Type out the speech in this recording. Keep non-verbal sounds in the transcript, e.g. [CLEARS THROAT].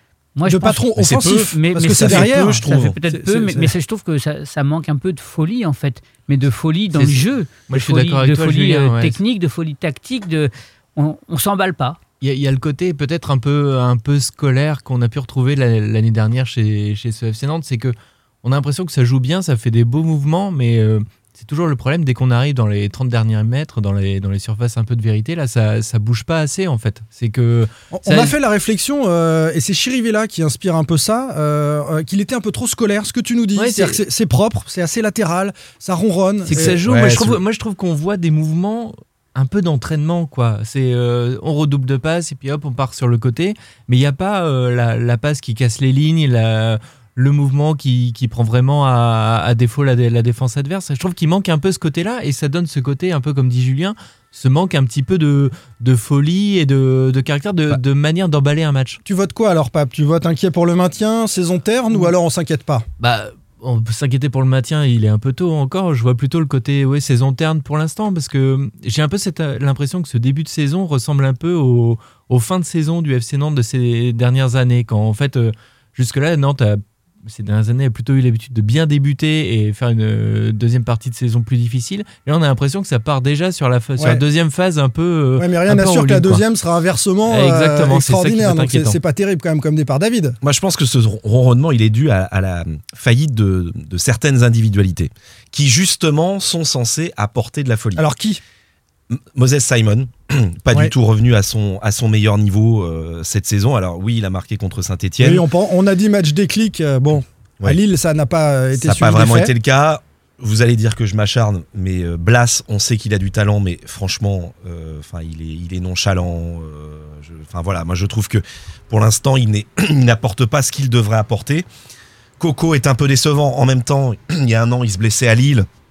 Moi, de je pense- patron mais c'est offensif, peu, mais- parce mais que ça c'est fait derrière. peu, je Ça trouve. fait peut-être peu, mais, ça, je trouve que ça, ça manque un peu de folie en fait, mais de folie dans le jeu, Moi, de je suis folie, d'accord avec de toi, folie Julien, euh, ouais. technique, de folie tactique, de on, on s'emballe pas. Il y, a- il y a le côté peut-être un peu, un peu scolaire qu'on a pu retrouver la- l'année dernière chez, chez ce FC Nantes. C'est que on a l'impression que ça joue bien, ça fait des beaux mouvements, mais euh, c'est toujours le problème dès qu'on arrive dans les 30 derniers mètres, dans les, dans les surfaces un peu de vérité, là, ça, ça bouge pas assez en fait. C'est que. On, Ça- on a fait la réflexion, euh, et c'est Chirivella qui inspire un peu ça, euh, euh, qu'il était un peu trop scolaire, ce que tu nous dis. Ouais, c'est propre, c'est assez latéral, ça ronronne. C'est que Et- ça joue. Ouais, moi, je c'est- trouve, moi, je trouve qu'on voit des mouvements un peu d'entraînement, quoi. C'est euh, on redouble de passes et puis hop, on part sur le côté. Mais il n'y a pas euh, la, la passe qui casse les lignes, la, le mouvement qui, qui prend vraiment à, à défaut la, la défense adverse. Je trouve qu'il manque un peu ce côté-là et ça donne ce côté, un peu comme dit Julien, ce manque un petit peu de, de folie et de, de caractère, de, Bah. de manière d'emballer un match. Tu votes quoi alors, Pape? Tu votes inquiet pour le maintien, saison terne, ou alors on s'inquiète pas? Bah, on peut s'inquiéter pour le maintien, il est un peu tôt encore. Je vois plutôt le côté ouais, saison terne pour l'instant parce que j'ai un peu euh, l'impression que ce début de saison ressemble un peu au, aux fins de saison du FC Nantes de ces dernières années. Quand en fait, euh, jusque-là, Nantes a ces dernières années a plutôt eu l'habitude de bien débuter et faire une euh, deuxième partie de saison plus difficile. Et là, on a l'impression que ça part déjà sur la, sur deuxième phase un peu. euh, Ouais, mais rien n'assure que la quoi. deuxième sera inversement euh, Exactement, c'est ça qui extraordinaire. Donc c'est pas terrible quand même comme départ. David Moi, je pense que ce ronronnement, il est dû à, à la faillite de, de certaines individualités qui, justement, sont censées apporter de la folie. Alors qui? Moses Simon, [CLEARS THROAT] pas Ouais. du tout revenu à son, à son meilleur niveau euh, cette saison. Alors, oui, il a marqué contre Saint-Etienne. Oui, on, a dit match déclic. euh, bon, à. Lille, ça n'a pas euh, été Ça n'a pas vraiment été le cas. Vous allez dire que je m'acharne, mais Blas, on sait qu'il a du talent, mais franchement, euh, il est, il est nonchalant. Enfin voilà, moi je trouve que pour l'instant, [CLEARS THROAT] il n'apporte pas ce qu'il devrait apporter. Coco est un peu décevant. En même temps, [CLEARS THROAT] il y a un an, il se blessait à Lille.